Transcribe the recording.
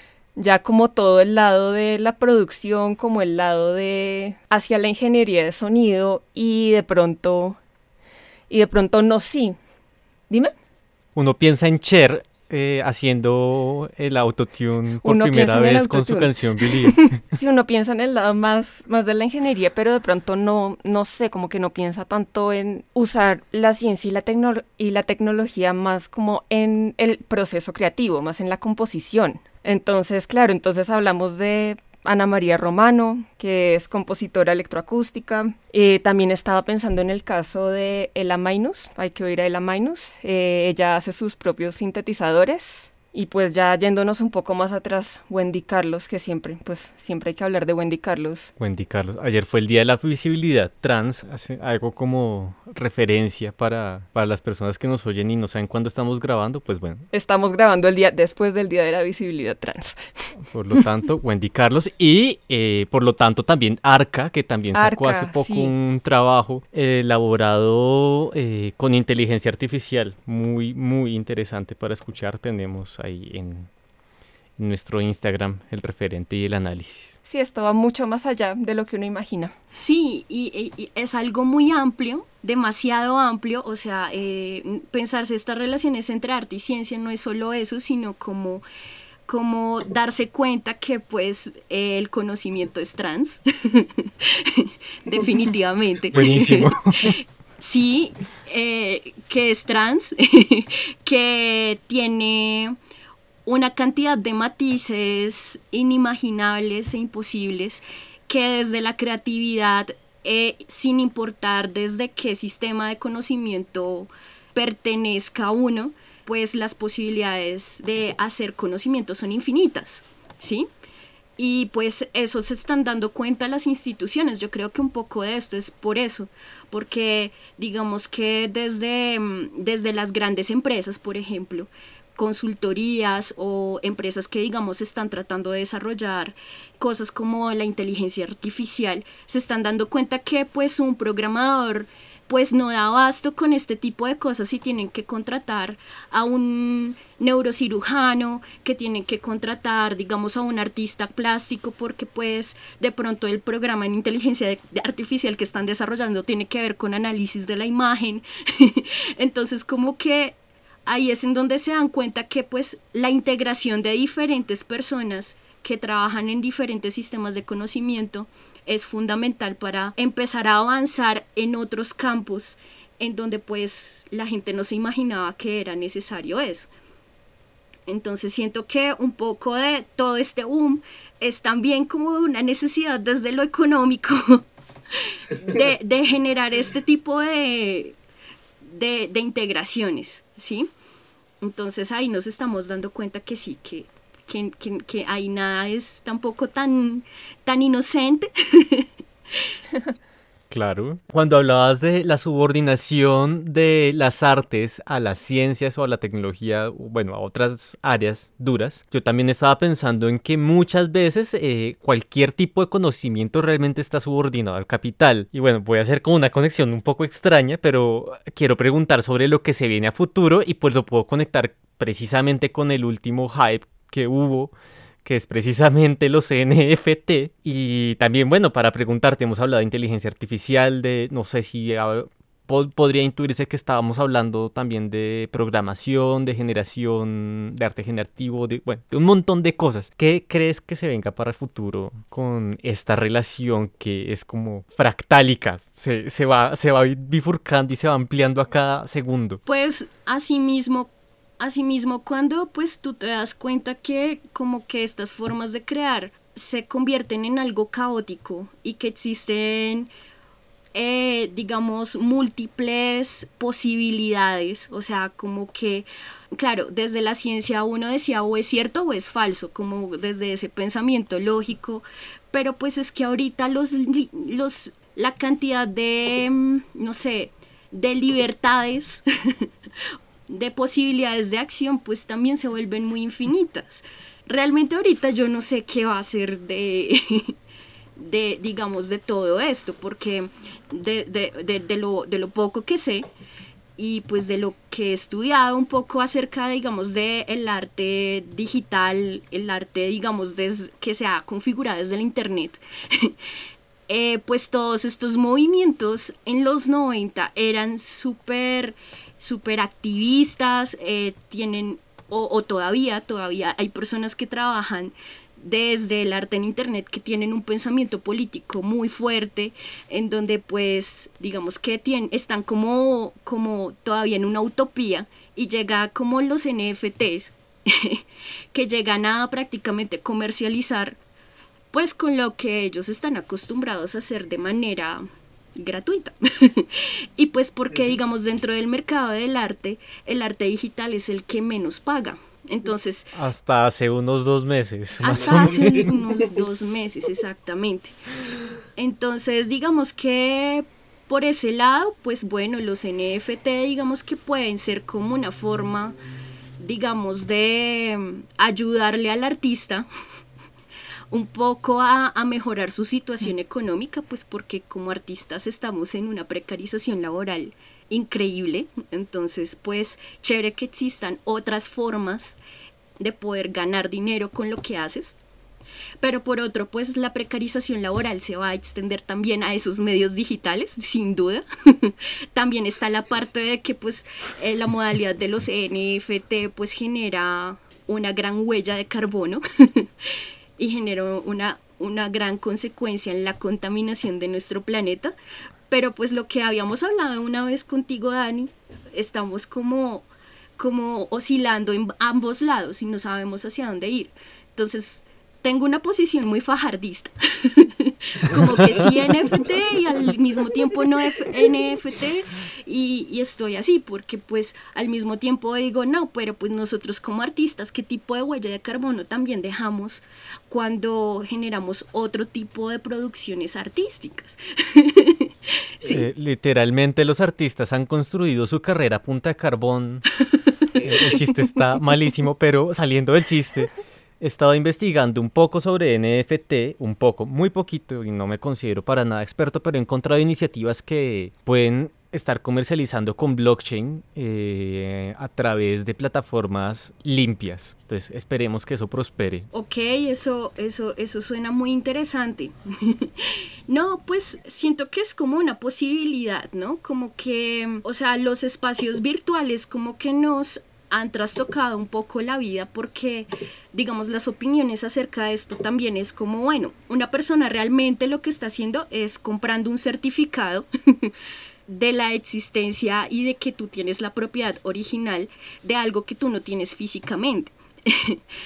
ya como todo el lado de la producción, como el lado de hacia la ingeniería de sonido y de pronto, y de pronto no, sí. Dime uno piensa en Cher eh, haciendo el autotune por primera vez con su canción Believe. sí, uno piensa en el lado más, más de la ingeniería, pero de pronto no, no sé, como que no piensa tanto en usar la ciencia y la, y la tecnología más como en el proceso creativo, más en la composición. Entonces, claro, entonces hablamos de Ana María Romano, que es compositora electroacústica. Eh, también estaba pensando en el caso de Ella Minus, hay que oír a Ella Minus. Eh, ella hace sus propios sintetizadores y pues ya yéndonos un poco más atrás, Wendy Carlos, que siempre, pues siempre hay que hablar de Wendy Carlos. Wendy Carlos, ayer fue el Día de la Visibilidad Trans, algo como referencia para, para las personas que nos oyen y no saben cuándo estamos grabando, pues bueno. Estamos grabando el día después del Día de la Visibilidad Trans. Por lo tanto, Wendy Carlos y eh, por lo tanto también Arca, que también sacó hace poco un trabajo elaborado eh, con inteligencia artificial, muy, muy interesante para escuchar. Tenemos ahí en, nuestro Instagram el referente y el análisis. Sí, esto va mucho más allá de lo que uno imagina. Sí, y, es algo muy amplio, demasiado amplio, o sea, eh, pensarse estas relaciones entre arte y ciencia no es solo eso, sino como como darse cuenta que pues el conocimiento es trans, definitivamente. Buenísimo. sí, eh, que es trans, que tiene una cantidad de matices inimaginables e imposibles que desde la creatividad, eh, sin importar desde qué sistema de conocimiento pertenezca uno, pues las posibilidades de hacer conocimiento son infinitas, ¿sí? Y pues eso se están dando cuenta las instituciones. Yo creo que un poco de esto es por eso, porque digamos que desde, mm, desde las grandes empresas, por ejemplo, consultorías o empresas que digamos están tratando de desarrollar cosas como la inteligencia artificial, se están dando cuenta que pues un programador pues no da abasto con este tipo de cosas y tienen que contratar a un neurocirujano, que tienen que contratar, digamos, a un artista plástico, porque pues de pronto el programa en inteligencia artificial que están desarrollando tiene que ver con análisis de la imagen. Entonces, como que ahí es en donde se dan cuenta que pues la integración de diferentes personas que trabajan en diferentes sistemas de conocimiento es fundamental para empezar a avanzar en otros campos en donde pues la gente no se imaginaba que era necesario eso. Entonces siento que un poco de todo este boom es también como una necesidad desde lo económico de, generar este tipo de, de, de, integraciones, ¿sí? Entonces ahí nos estamos dando cuenta que sí, que, que, que ahí nada es tampoco tan, tan inocente. Claro. Cuando hablabas de la subordinación de las artes a las ciencias o a la tecnología, bueno, a otras áreas duras, yo también estaba pensando en que muchas veces eh, cualquier tipo de conocimiento realmente está subordinado al capital. Y bueno, voy a hacer como una conexión un poco extraña, pero quiero preguntar sobre lo que se viene a futuro y pues lo puedo conectar precisamente con el último hype que hubo que es precisamente los NFT. Y también, bueno, para preguntarte, hemos hablado de inteligencia artificial, de, no sé si podría intuirse que estábamos hablando también de programación, de generación de arte generativo, de, bueno, de un montón de cosas. ¿Qué crees que se venga para el futuro con esta relación que es como fractálica? Se, se, va, se va bifurcando y se va ampliando a cada segundo. Pues asimismo Asimismo, cuando pues tú te das cuenta que como que estas formas de crear se convierten en algo caótico y que existen eh, digamos, múltiples posibilidades, o sea, como que, claro, desde la ciencia uno decía o es cierto o es falso, como desde ese pensamiento lógico, pero pues es que ahorita los, los la cantidad de, mm, no sé, de libertades de posibilidades de acción pues también se vuelven muy infinitas. Realmente ahorita yo no sé qué va a ser de, de digamos, de todo esto, porque de, de, de, lo, de lo poco que sé y pues de lo que he estudiado un poco acerca, digamos, de el arte digital, el arte, digamos, que se ha configurado desde el Internet, eh, pues todos estos movimientos en los 90 eran súper súper activistas, eh, tienen, o, todavía, todavía hay personas que trabajan desde el arte en internet que tienen un pensamiento político muy fuerte en donde pues digamos que tienen, están como, como todavía en una utopía y llega como los NFTs que llegan a prácticamente comercializar pues con lo que ellos están acostumbrados a hacer de manera gratuita. y pues porque digamos dentro del mercado del arte, el arte digital es el que menos paga. Entonces... Hasta hace unos dos meses. Hasta hace unos dos meses, exactamente. Entonces, digamos que por ese lado, pues bueno, los NFT digamos que pueden ser como una forma, digamos, de ayudarle al artista un poco a, mejorar su situación económica, pues porque como artistas estamos en una precarización laboral increíble, entonces pues chévere que existan otras formas de poder ganar dinero con lo que haces. Pero por otro, pues la precarización laboral se va a extender también a esos medios digitales, sin duda. también está la parte de que pues eh, la modalidad de los NFT pues genera una gran huella de carbono y generó una, una gran consecuencia en la contaminación de nuestro planeta. Pero pues lo que habíamos hablado una vez contigo, Dani, estamos como, como oscilando en ambos lados y no sabemos hacia dónde ir. Entonces, tengo una posición muy fajardista. como que sí NFT y al mismo tiempo no NFT y, y, estoy así porque pues al mismo tiempo digo no, pero pues nosotros como artistas, ¿qué tipo de huella de carbono también dejamos cuando generamos otro tipo de producciones artísticas? sí. Eh, literalmente los artistas han construido su carrera a punta de carbón. El chiste está malísimo, pero saliendo del chiste, He estado investigando un poco sobre NFT, un poco, muy poquito, y no me considero para nada experto, pero he encontrado iniciativas que pueden estar comercializando con blockchain eh, a través de plataformas limpias. Entonces esperemos que eso prospere. Ok, eso, eso, eso suena muy interesante. no, pues siento que es como una posibilidad, ¿no? Como que, o sea, los espacios virtuales como que nos han trastocado un poco la vida porque, digamos, las opiniones acerca de esto también es como, bueno, una persona realmente lo que está haciendo es comprando un certificado de la existencia y de que tú tienes la propiedad original de algo que tú no tienes físicamente.